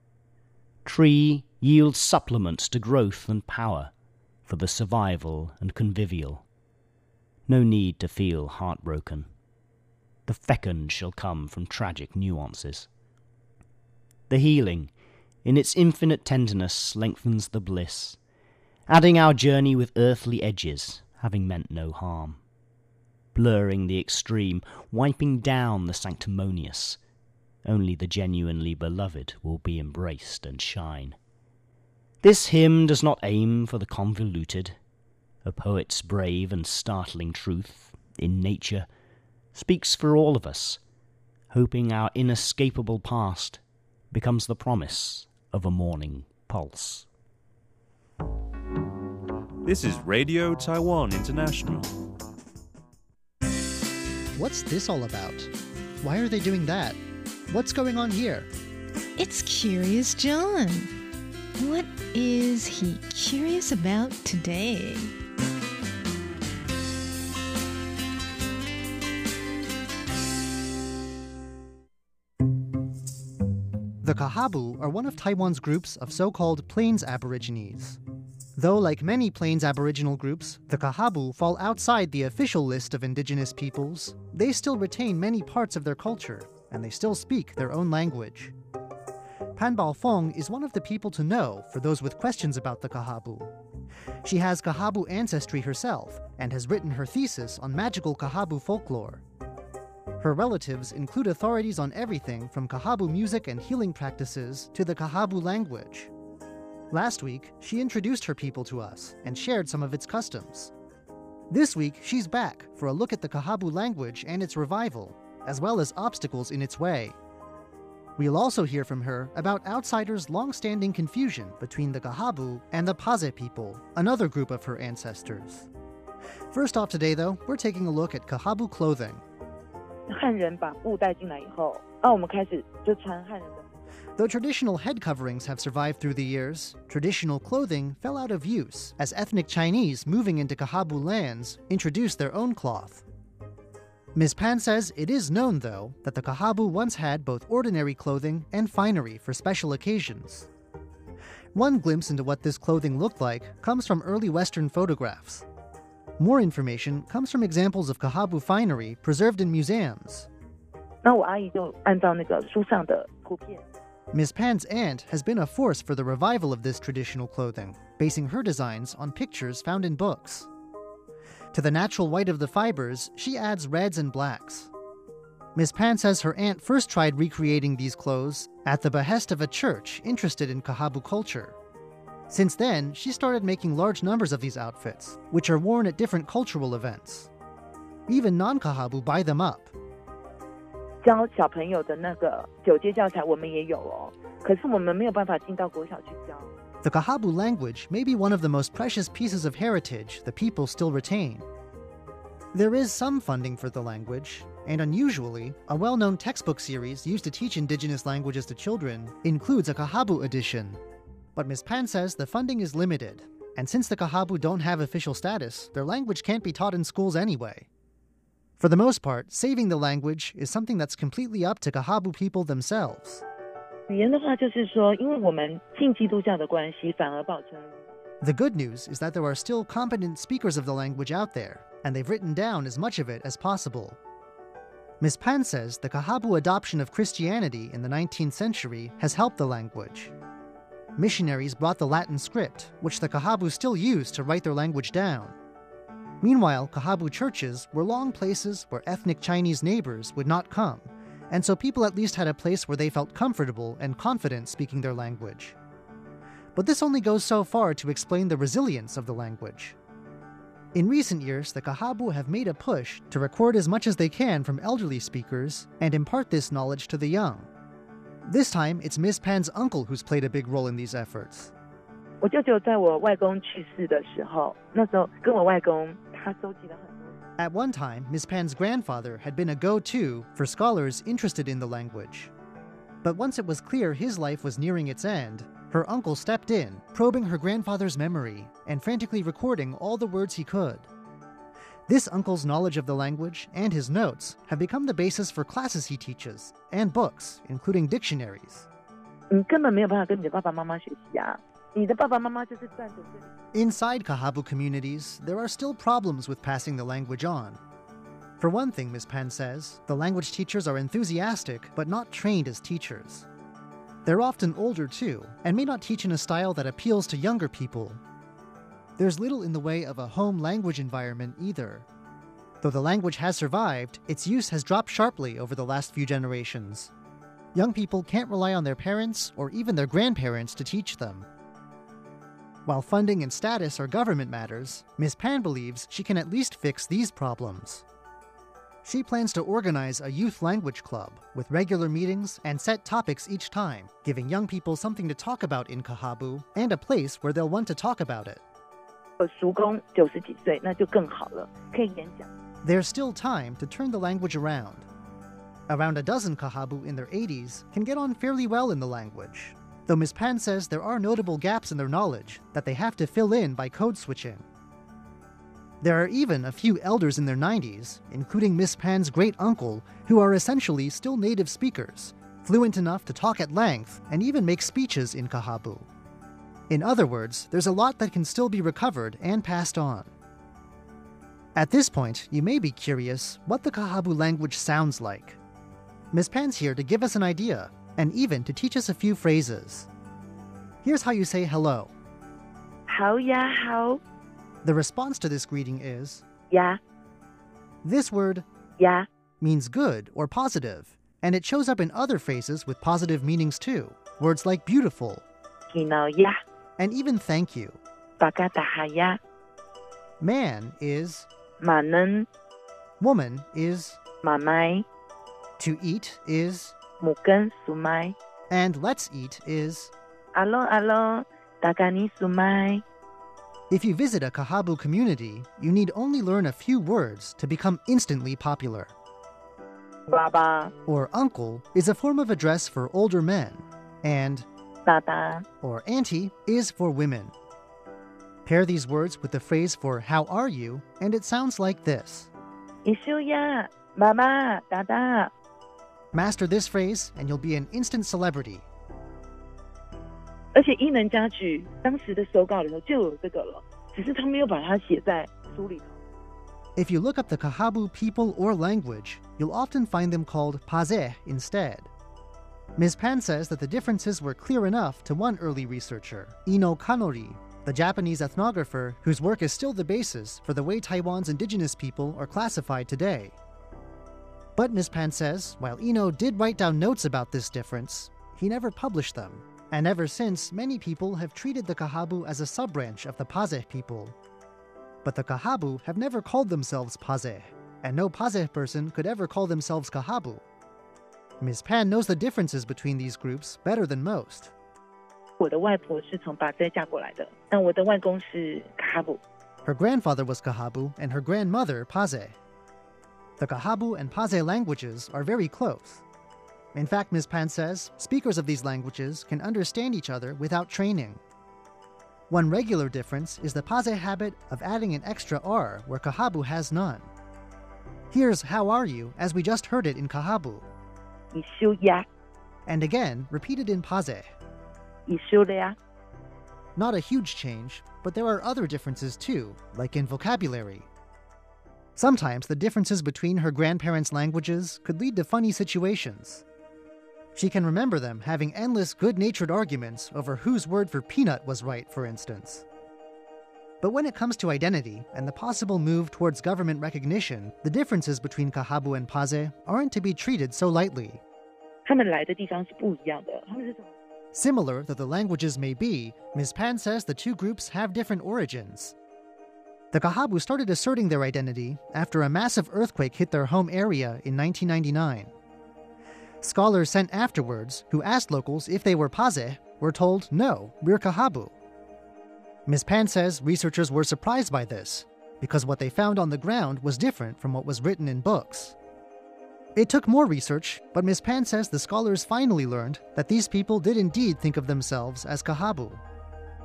Tree yields supplements to growth and power for the survival and convivial. No need to feel heartbroken. The fecund shall come from tragic nuances. The healing, in its infinite tenderness, lengthens the bliss, adding our journey with earthly edges, having meant no harm. Blurring the extreme, wiping down the sanctimonious, only the genuinely beloved will be embraced and shine. This hymn does not aim for the convoluted. A poet's brave and startling truth, in nature, speaks for all of us, hoping our inescapable past becomes the promise of a morning pulse. This is Radio Taiwan International. What's this all about? Why are they doing that? What's going on here? It's Curious John. What is he curious about today? The Kahabu are one of Taiwan's groups of so called Plains Aborigines. Though, like many Plains Aboriginal groups, the Kahabu fall outside the official list of indigenous peoples, they still retain many parts of their culture, and they still speak their own language. Panbal Fong is one of the people to know for those with questions about the Kahabu. She has Kahabu ancestry herself and has written her thesis on magical Kahabu folklore. Her relatives include authorities on everything from Kahabu music and healing practices to the Kahabu language. Last week, she introduced her people to us and shared some of its customs. This week, she's back for a look at the Kahabu language and its revival, as well as obstacles in its way. We'll also hear from her about outsiders' long-standing confusion between the Kahabu and the Pazeh people, another group of her ancestors. First off today, though, we're taking a look at Kahabu clothing. 汉人把布带进来以后，啊，我们开始就穿汉人的。Though traditional head coverings have survived through the years, traditional clothing fell out of use as ethnic Chinese moving into Kahabu lands introduced their own cloth. Ms. Pan says it is known, though, that the Kahabu once had both ordinary clothing and finery for special occasions. One glimpse into what this clothing looked like comes from early Western photographs. More information comes from examples of Kahabu finery preserved in museums. 那我阿姨就按照那个书上的图片 Ms. Pan's aunt has been a force for the revival of this traditional clothing, basing her designs on pictures found in books. To the natural white of the fibers, she adds reds and blacks. Ms. Pan says her aunt first tried recreating these clothes at the behest of a church interested in Kahabu culture. Since then, she started making large numbers of these outfits, which are worn at different cultural events. Even non Kahabu buy them up. 教小朋友的那个九阶教材，我们也有哦，可是我们没有办法进到国小去教。The Kahabu language may be one of the most precious pieces of heritage the people still retain. There is some funding for the language, and unusually, a well known textbook series used to teach indigenous languages to children includes a Kahabu edition. But Ms. Pan says the funding is limited, and since the Kahabu don't have official status, their language can't be taught in schools anyway. For the most part, saving the language is something that's completely up to Kahabu people themselves. The good news is that there are still competent speakers of the language out there, and they've written down as much of it as possible. Ms. Pan says the Kahabu adoption of Christianity in the 19th century has helped the language. Missionaries brought the Latin script, which the Kahabu still use to write their language down. Meanwhile, Kahabu churches were long places where ethnic Chinese neighbors would not come, and so people at least had a place where they felt comfortable and confident speaking their language. But this only goes so far to explain the resilience of the language. In recent years, the Kahabu have made a push to record as much as they can from elderly speakers and impart this knowledge to the young. This time, it's Ms. Pan's uncle who's played a big role in these efforts. 我舅舅在我外公去世的时候，那时候跟我外公 at one time, Ms. Pan's grandfather had been a go to for scholars interested in the language. But once it was clear his life was nearing its end, her uncle stepped in, probing her grandfather's memory and frantically recording all the words he could. This uncle's knowledge of the language and his notes have become the basis for classes he teaches and books, including dictionaries. 你根本没有办法跟你的爸爸妈妈学习啊！Inside Kahabu communities, there are still problems with passing the language on. For one thing, Ms. Pan says, the language teachers are enthusiastic but not trained as teachers. They're often older too, and may not teach in a style that appeals to younger people. There's little in the way of a home language environment either. Though the language has survived, its use has dropped sharply over the last few generations. Young people can't rely on their parents or even their grandparents to teach them. While funding and status are government matters, Ms. Pan believes she can at least fix these problems. She plans to organize a youth language club with regular meetings and set topics each time, giving young people something to talk about in Kahabu and a place where they'll want to talk about it. There's still time to turn the language around. Around a dozen Kahabu in their 80s can get on fairly well in the language, though Ms. Pan says there are notable gaps in their knowledge that they have to fill in by code switching. There are even a few elders in their 90s, including Miss Pan's great uncle, who are essentially still native speakers, fluent enough to talk at length and even make speeches in Kahabu. In other words, there's a lot that can still be recovered and passed on. At this point, you may be curious what the Kahabu language sounds like. Ms. Pan's here to give us an idea, and even to teach us a few phrases. Here's how you say hello. How ya how? The response to this greeting is Yeah. This word Yeah. means good or positive, and it shows up in other phrases with positive meanings too. Words like beautiful, 呀, and even thank you. 바가다하야. Man is Manen. woman is mamai. To eat is mugen sumai. And let's eat is alo alo dagani sumai. If you visit a Kahabu community, you need only learn a few words to become instantly popular. Baba or uncle is a form of address for older men, and Baba or auntie is for women. Pair these words with the phrase for how are you, and it sounds like this. Mama, dada, Master this phrase, and you'll be an instant celebrity. if you look up the Kahabu people or language, you'll often find them called Pazeh instead. Ms. Pan says that the differences were clear enough to one early researcher, Ino Kanori, the Japanese ethnographer whose work is still the basis for the way Taiwan's indigenous people are classified today. But Ms. Pan says, while Ino did write down notes about this difference, he never published them. And ever since, many people have treated the Kahabu as a sub-branch of the Pazeh people. But the Kahabu have never called themselves Pazeh, and no Pazeh person could ever call themselves Kahabu. Ms. Pan knows the differences between these groups better than most. Her grandfather was Kahabu and her grandmother Pazeh. The Kahabu and Pazeh languages are very close. In fact, Ms. Pan says, speakers of these languages can understand each other without training. One regular difference is the Pazeh habit of adding an extra R where Kahabu has none. Here's How Are You as we just heard it in Kahabu. And again, repeated in Pazeh. Not a huge change, but there are other differences too, like in vocabulary. Sometimes the differences between her grandparents' languages could lead to funny situations. She can remember them having endless good natured arguments over whose word for peanut was right, for instance. But when it comes to identity and the possible move towards government recognition, the differences between Kahabu and Pazeh aren't to be treated so lightly. Similar though the languages may be, Ms. Pan says the two groups have different origins, the Kahabu started asserting their identity after a massive earthquake hit their home area in 1999. Scholars sent afterwards, who asked locals if they were Pazeh, were told, no, we're Kahabu. Ms. Pan says researchers were surprised by this, because what they found on the ground was different from what was written in books. It took more research, but Ms. Pan says the scholars finally learned that these people did indeed think of themselves as Kahabu.